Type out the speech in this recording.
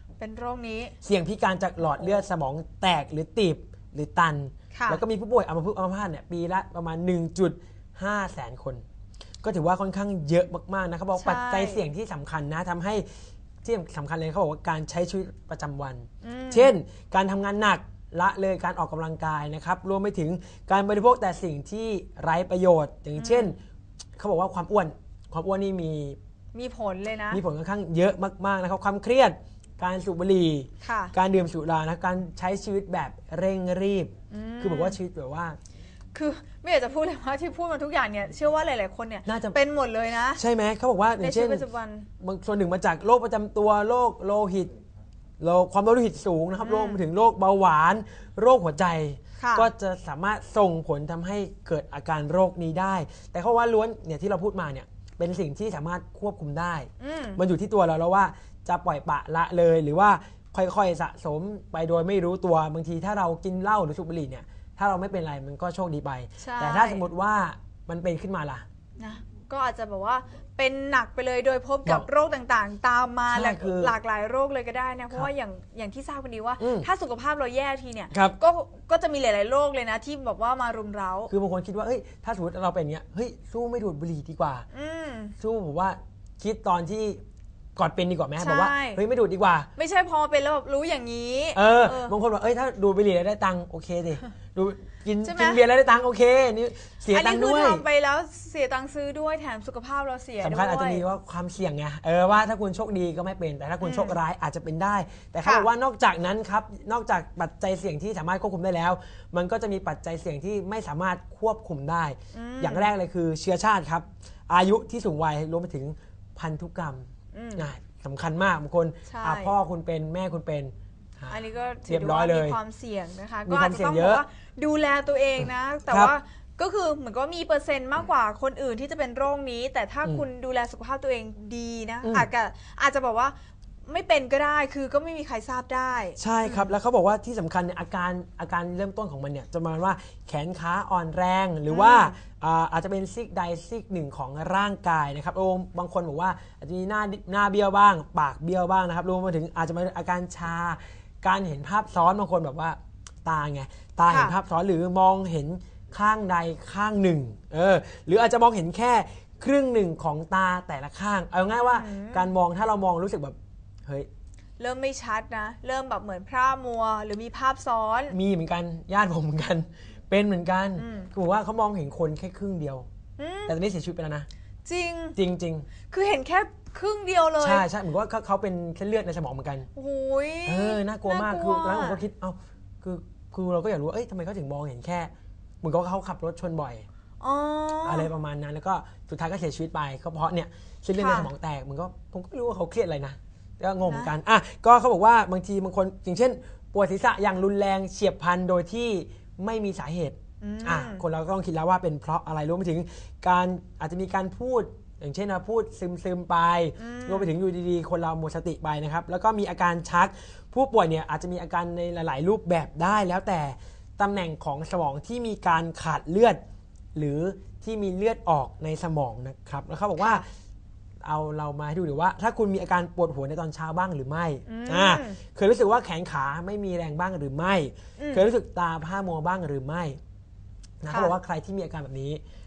เป็นโรคนี้ เสี่ยงพิการจากหลอดเลือดสมองแตกหรือตีบหรือตันค่ะแล้วก็มีผู้ป่วยอัมพฤกษ์อัมพาตเนี่ยปีละประมาณ 1.5 แสนคน ก็ถือว่าค่อนข้างเยอะมากๆนะครับบอกใช่ปัจจัยเสี่ยงที่สำคัญนะทำให้ที่สำคัญเลยเขาบอกว่าการใช้ชีวิตประจำวันอืมเช่น การทำงานหนักละเลยการออกกำลังกายนะครับ รวมไปถึงการบริโภคแต่สิ่งที่ไร้ประโยชน์ อย่างเช่น เขาบอกว่าความอ้วน ความอ้วนนี่มีมีผลเลยนะ มีผลค่อนข้างเยอะมากๆนะครับ ความเครียด การสูบบุหรี่ค่ะการดื่มสุรานะ การใช้ชีวิตแบบเร่งรีบ คือแบบว่าชีวิตแบบว่า คือไม่อยากจะพูดเลยว่าที่พูดมาทุกอย่างเนี่ยเชื่อว่าหลาย ๆ คนเนี่ยน่าจะ เป็นหมดเลยนะ ใช่ไหมเขาบอกว่าอในย่างชีวิเช่ตนประจำวัน บางส่วนหนึ่งมาจากโรคประจำตัวโรคโลหิตโรคความดันโลหิตสูงนะครับอืมรวมไปถึงโรคเบาหวาน โรคหัวใจ ค่ะ ก็จะสามารถส่งผลทำให้เกิดอาการโรคนี้ได้ แต่เขาว่าล้วนเนี่ยที่เราพูดมาเนี่ยเป็นสิ่งที่สามารถควบคุมได้ อืม มันอยู่ที่ตัวเราแล้วว่าจะปล่อยปละละเลยหรือว่าค่อยๆสะสมไปโดยไม่รู้ตัวบางทีถ้าเรากินเหล้าหรือสูบบุหรี่เนี่ย ถ้าเราไม่เป็นไรมันก็โชคดีไป ใช่ แต่ถ้าสมมติว่ามันเป็นขึ้นมาล่ะ นะก็อาจจะแบบว่าเป็นหนักไปเลยโดยพบกับบอกโรคต่างๆ ตามมาใช่หลากคือหลากหลายโรคเลยก็ได้นะเพราะว่าอย่างอย่างที่ทราบกันดีว่า อืมถ้าสุขภาพเราแย่ทีเนี่ยครับ ก็ก็จะมีหลาย ๆ โรคเลยนะที่แบบว่ามารุมเร้า คือบางคนคิดว่าเฮ้ยถ้าสมมติเราเป็นอย่างเงี้ยเฮ้ยสู้ไม่ดูดบุหรี่ดีกว่า อืม สู้ผมว่าคิดตอนที่ ก่อนเป็นดีกว่าไหมใช่บอกว่าเฮ้ยไม่ดูดดีกว่า ไม่ใช่พอเป็นแล้วแบบรู้อย่างนี้เออเออบางคนบอกเอ้ยถ้าดูดบุหรี่แล้วได้ตังค์โอเคดิดูกินใช่ไหมกินเบียร์แล้วได้ตังค์โอเคนี่เสียอันตังนี้ค์คือด้วยทำไปแล้วเสียตังค์ซื้อด้วยแถมสุขภาพเราเสียสำคัญด้วยอาจจะมีว่าความเสี่ยงไงเออว่าถ้าคุณโชคดีก็ไม่เป็น แต่ถ้าคุณอืมโชคร้ายอาจจะเป็นได้ แต่เขาค่ะบอกว่านอกจากนั้นครับนอกจากปัจจัยเสี่ยงที่สามารถควบคุมได้แล้ว มันก็จะมีปัจจัยเสี่ยงที่ไม่สามารถควบคุมได้มอย่างแรกเลยคือเชื้อชาติครับอายุที่สูงวัยรวมไปถึงพันธุกรรมอืม นะสำคัญมากบางคนใช่ อะพ่อคุณเป็นแม่คุณเป็นอะ อันนี้ก็ถืเรียบร้อยว่าเลยมีความเสี่ยงนะคะ มีก็ควาอาจมจะเสี่ยงต้องเยบออะกว่าดูแลตัวเองนะ แต่ครับว่าก็ก็คือเหมือนก็มีเปอร์เซ็นต์มากกว่าคนอื่นที่จะเป็นโรคนี้ แต่ถ้าอืมคุณดูแลสุขภาพตัวเองดีนะ อืมอาจจะอาจจะบอกว่า ไม่เป็นก็ได้คือก็ไม่มีใครทราบได้ ใช่ครับ แล้วเขาบอกว่าที่สำคัญเนี่ยอาการอาการเริ่มต้นของมันเนี่ยจะมาว่าแขนขาอ่อนแรงหรือว่าอ่าอาจจะเป็นซีกใดซีกหนึ่งของร่างกายนะครับโอ้บางคนบอกว่าอาจจะมีหน้าหน้าเบี้ยวบ้าง ปากเบี้ยวบ้างนะครับรวมมาถึงอาจจะมาอาการชา การเห็นภาพซ้อนบางคนแบบว่าตาไงตาเห็นค่ะภาพซ้อนหรือมองเห็นข้างใดข้างหนึ่งเออหรืออาจจะมองเห็นแค่ครึ่งหนึ่งของตาแต่ละข้าง เอาง่ายว่าการมองถ้าเรามองรู้สึกแบบ เฮ้ยเริ่มไม่ชัดนะ เริ่มแบบเหมือนพร่ามัว หรือมีภาพซ้อน มีเหมือนกันญาติผมเหมือนกัน เป็นเหมือนกันอืมคือบอกว่าเขามองเห็นคนแค่ครึ่งเดียวอืมแต่ตอนนี้เสียชีวิตไปแล้วนะจริงจริงจริงคือเห็นแค่ครึ่งเดียวเลๆยใช่ใช่เหมือนว่าเขาเขาเป็นเส้นเลือดในสมองเหมือนกันโอ้ยเออน่ากลัวมากคือแล้วผมก็คิดเอ้าคือคือเราก็อยากรู้ว่าเอ้ยทำไมเขาถึงมองเห็นแค่ เหมือนกับว่าเขาขับรถชนบ่อยอ๋อออะไรประมาณนั้นแล้วก็สุดท้ายก็เสียชีวิตไปก็เพราะเนี่ยเส้นเลือดในค่ะสมองแตกมันก็ผมก็ไม่รู้ว่าเขาเครียดอะไรนะ ก็งงเหมือนกันอะก็เขาบอกว่าบางทีบางคนอย่างเช่น ปวดศีรษะอย่างรุนแรงเฉียบพลันโดยที่ไม่มีสาเหตุอืมอะคนเราก็ต้องคิดแล้วว่าเป็นเพราะอะไรรวมไปถึงการอาจจะมีการพูดอย่างเช่นว่าพูดซึมซึมๆไปรวมไปถึงอยู่ดีๆ คนเราหมดสติไปนะครับ แล้วก็มีอาการชัก ผู้ป่วยเนี่ยอาจจะมีอาการในหลาย ๆ รูปแบบได้แล้วแต่ตำแหน่งของสมองที่มีการขาดเลือด หรือที่มีเลือดออกในสมองนะครับ แล้วเขาบอกว่า เอาเรามาให้ดูดีว่า ถ้าคุณมีอาการปวดหัวในตอนเช้าบ้างหรือไม่อืมอ่าเคยรู้สึกว่าแขนขาไม่มีแรงบ้างหรือไม่อืมเคยรู้สึกตาผ้ามัวบ้างหรือไม่นะค่ะเขาบอกว่าใครที่มีอาการแบบนี้